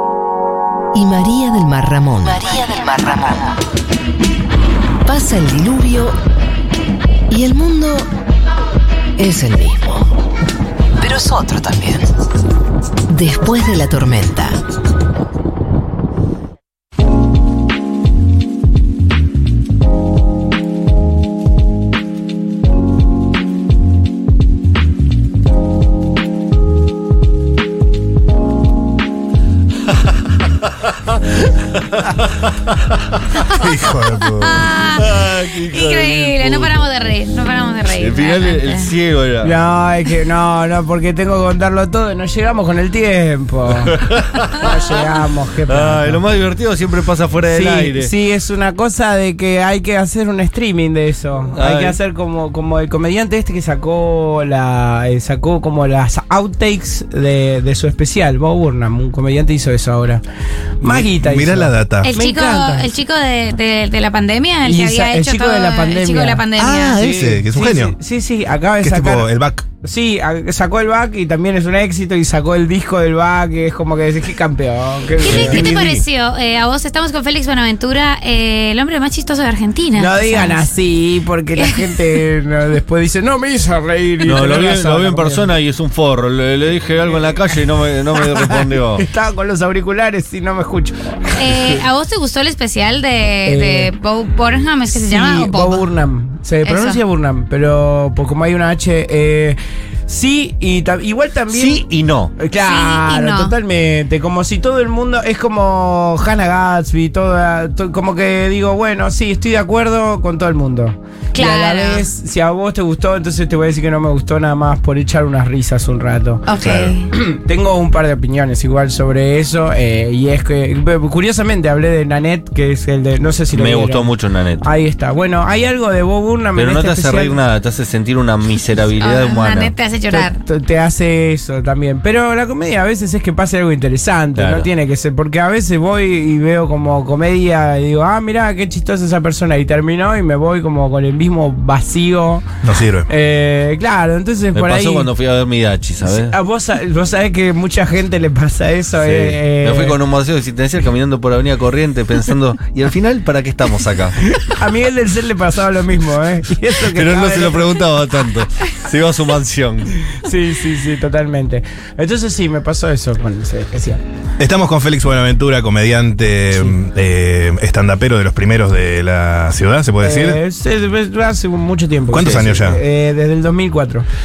Y María del Mar Ramón. María del Mar Ramón. Pasa el diluvio y el mundo es el mismo. Pero es otro también. Después de la tormenta. Hijo de puta. Ah, qué hijo de Increíble, no paramos de reír, no paramos de reír. El final, el, realmente. el ciego era. No, es que no, no, porque tengo que contarlo todo y no llegamos con el tiempo. No llegamos, qué pena. Ay, lo más divertido siempre pasa fuera Ah, del Sí, aire. sí, es una cosa de que hay que hacer un streaming de eso. Hay Ay. que hacer como, como el comediante este que sacó la eh, sacó como las outtakes de, de su especial, Bob Burnham, un comediante hizo eso ahora. Maguita Mirá la data. El Me chico, encanta. el chico de, de- de la pandemia, el Y que esa- había el hecho chico todo, de la pandemia. el chico de la pandemia. Ah, ese, que es un Sí, genio. Sí, sí, sí, acaba de Que es sacar. tipo el back. Sí, a- sacó el back y también es un éxito y sacó el disco del back y es como que decís, qué campeón. Qué, ¿Qué te, qué te bien". pareció eh, a vos? Estamos con Félix Bonaventura, eh, el hombre más chistoso de Argentina. No digan ¿sabes? así porque la gente no, después dice, no me hizo reír. y No, lo tenés vi, razón, lo vi la en comida. persona y es un forro. Le, le dije algo en la calle y no me, no me respondió. Estaba con los auriculares y no me escucho. Eh, ¿A vos te gustó el especial de, Eh, de Bo Burnham? ¿Es que se llama? ¿O Bob? Bob Burnham. Se Eso. pronuncia Burnham, pero pues, como hay una H. eh, sí, y ta- igual también. Sí y no. Eh, Claro, Sí y no. totalmente. Como si todo el mundo. Es como Hannah Gatsby, toda. to- como que digo, bueno, sí, estoy de acuerdo con todo el mundo. Y a la Claro. vez, si a vos te gustó, entonces te voy a decir que no me gustó nada más por echar unas risas un rato. Ok. Tengo un par de opiniones igual sobre eso. eh, y es que. Curiosamente hablé de Nanette, que es el de. No sé si lo me vieron. gustó mucho Nanette. Ahí está. Bueno, hay algo de Bob Burnham Pero en no este te hace especial reír nada, te hace sentir una miserabilidad Ah, humana. Nanette te hace llorar. te, te hace eso también. Pero la comedia a veces es que pase algo interesante, Claro. no tiene que ser. Porque a veces voy y veo como comedia y digo, ah, mirá, qué chistosa esa persona. Y terminó y me voy como con el mismo vacío. No sirve. Eh, claro, entonces Me por pasó ahí. Ah, cuando fui a ver Midachi, ¿sabes? A vos, sa- vos sabés que mucha gente le pasa eso. Sí. eh, Me fui eh, con un museo existencial caminando por Avenida Corriente pensando, ¿y al final para qué estamos acá? A Miguel del Cel le pasaba lo mismo, ¿eh? Y eso que Pero no estaba se en lo otro- preguntaba tanto. Se iba a su mansión. Sí, sí, sí, totalmente. Entonces sí, me pasó eso con ese especial. Estamos con Félix Buenaventura, comediante eh, estandapero de los primeros de la ciudad, ¿se puede decir? Eh, sí, sí, hace mucho tiempo. que ¿Cuántos sí, años sí. ya? Eh, desde el 2004.